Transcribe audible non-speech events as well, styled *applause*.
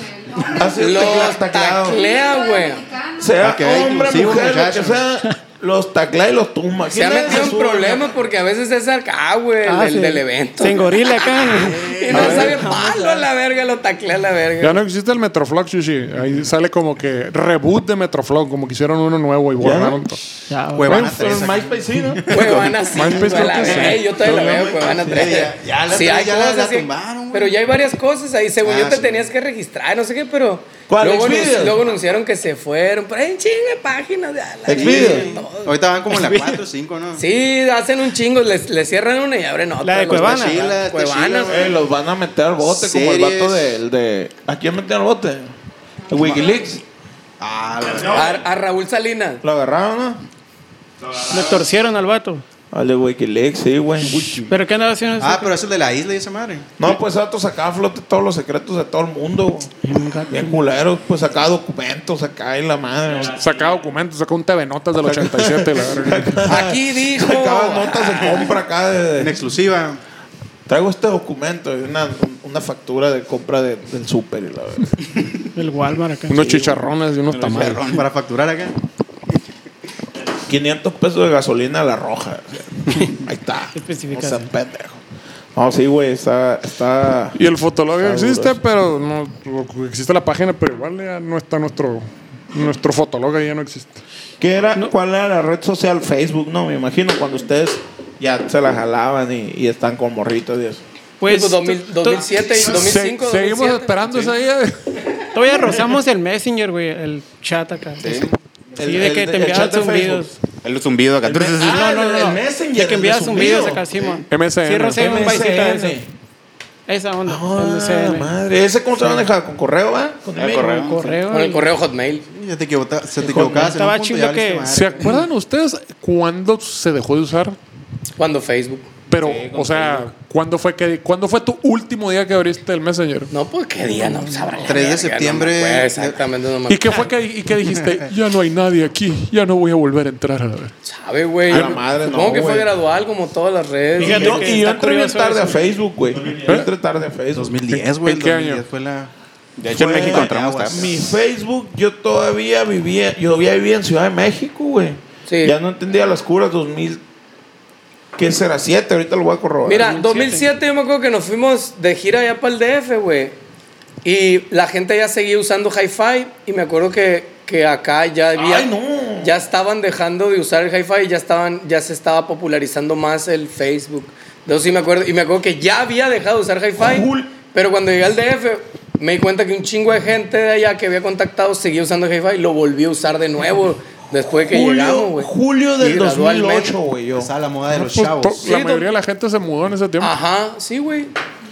ha sido Los tecla- tacleado. taclea, güey. Sea Para que vea hombre, inclusivo, mujer, lo que muchacho. sea, los taclea y los tumba. Aquí Se ha nadie metido en sube, problemas porque a veces es acá, güey, el, Ah, el sí. del evento. Se engorila acá. Y no sabe palo a la verga, lo taclea a la verga. Ya no existe el Metroflog, sí, sí. Ahí sale como que reboot de Metroflog, como que hicieron uno nuevo y borraron todo. Ya, güey. Huevana Pero en tres. acá. MySpace sí, ¿no? Güey, van así, MySpace güey, a la creo que sí. verga. Ey, Yo todavía la veo, güey, van a traer. ya- ya la Sí, hay ya la- cosas la así. tumbaron, güey. Pero ya hay varias cosas ahí. Según Ah, yo te sí. tenías que registrar, no sé qué, pero. ¿Cuál, Luego, Xvideos? anunci- luego anunciaron que se fueron. Pero hay un chingo de páginas. de a la Xvideos. verga, todo. Ahorita van como en la 4 o 5, ¿no? Sí, hacen un chingo, les, les cierran una y abren otra. La de los Cuevana. tachila, Tachila, Cuevana, tachila, güey. Eh, los van a meter al bote como el Series. vato del de. ¿A quién metieron al bote? El Wikileaks. Ah, la verdad. A, a Raúl Salinas. Lo agarraron, Le torcieron al vato. ¿no? Al de Wikileaks, sí, güey. ¿Pero qué andaba haciendo? Ah, pero eso es de la isla y esa madre. No, pues Sato sacaba a flote todos los secretos de todo el mundo, güey. Bien culero, pues sacaba documentos, sacaba y la madre, güey. Saca documentos, saca un TV Notas del 87. la *laughs* verga. Ah, Aquí *laughs* dijo. Sacaba notas de compra acá de- En de exclusiva. Traigo este documento, y una, una factura de compra de- del súper y la *laughs* verdad. El Walmart acá. unos chicharrones y unos tamales. Perrón, Para facturar acá. 500 pesos de gasolina a la roja. o sea, Ahí *laughs* está. No Especificación. seas pendejo. No, sí, güey, está, está... Y el Fotolog Está existe, duro. pero no existe la página, pero igual ya no está nuestro nuestro Fotolog ahí ya no existe. ¿Qué era, ¿Cuál era la red social? Facebook, no, me imagino, cuando ustedes ya se la jalaban y, y están con morritos y eso. Pues, Pues, 2000, 2007 y 2005. Se- seguimos 2007. esperando esa idea. Todavía rozamos el Messenger, güey. El chat acá. Sí. El- de el- que te el enviaban chat de zumbidos. El zumbido acá. Ah, No, no, no. el Messenger, De que el enviabas de zumbidos zumbido. acá, sí, mo. MSN. Sí, rozé un paisito de MSN. eso. Esa onda. Ah, MSN. madre. ¿Ese cómo se maneja? ¿Con correo, va? ¿Con email? correo. Correo. Con el correo Hotmail. Ya te equivoca- se te equivocabas. en un Estaba punto y chido ya valiste que- madre. ¿Se acuerdan ustedes cuándo se dejó de usar? Cuando Facebook. Pero, o sea, ¿Cuándo fue, que, ¿Cuándo fue tu último día que abriste el Messenger? No, pues qué día, no sabrá. la 3 de verga, septiembre. no me eh, acuerdo exactamente, no me ¿Y qué fue que, y qué dijiste? Ya no hay nadie aquí, ya no voy a volver a entrar a la vez. Sabe, güey. A la madre, no, Supongo que fue güey. gradual como todas las redes. Y yo, que y yo está entré bien curioso tarde a eso. Facebook, güey. Yo ¿Eh? entré tarde a Facebook. 2010, güey. ¿En qué 2010 año? Fue la... De hecho, en Fue- México entramos aguas. tarde. Mi Facebook, yo todavía vivía, yo todavía vivía en Ciudad de México, güey. Sí. Ya no entendía las curas 2000. ¿Qué será? 7, ahorita lo voy a corroborar. Mira, 2007 yo me acuerdo que nos fuimos de gira allá para el DF, güey. Y la gente ya seguía usando hi-fi. Y me acuerdo que, que acá ya había. Ay, no. Ya estaban dejando de usar el hi-fi y ya, estaban, ya se estaba popularizando más el Facebook. Yo sí me acuerdo. Y me acuerdo que ya había dejado de usar hi-fi. Cool. Pero cuando llegué al DF, me di cuenta que un chingo de gente de allá que había contactado seguía usando hi-fi y lo volvió a usar de nuevo después que llegamos, julio, güey. julio Y del gradualmente- 2008, güey. Yo. Estaba la moda de los Pues, to- chavos. la Sí, mayoría de la gente se mudó en ese tiempo. Ajá, sí, güey.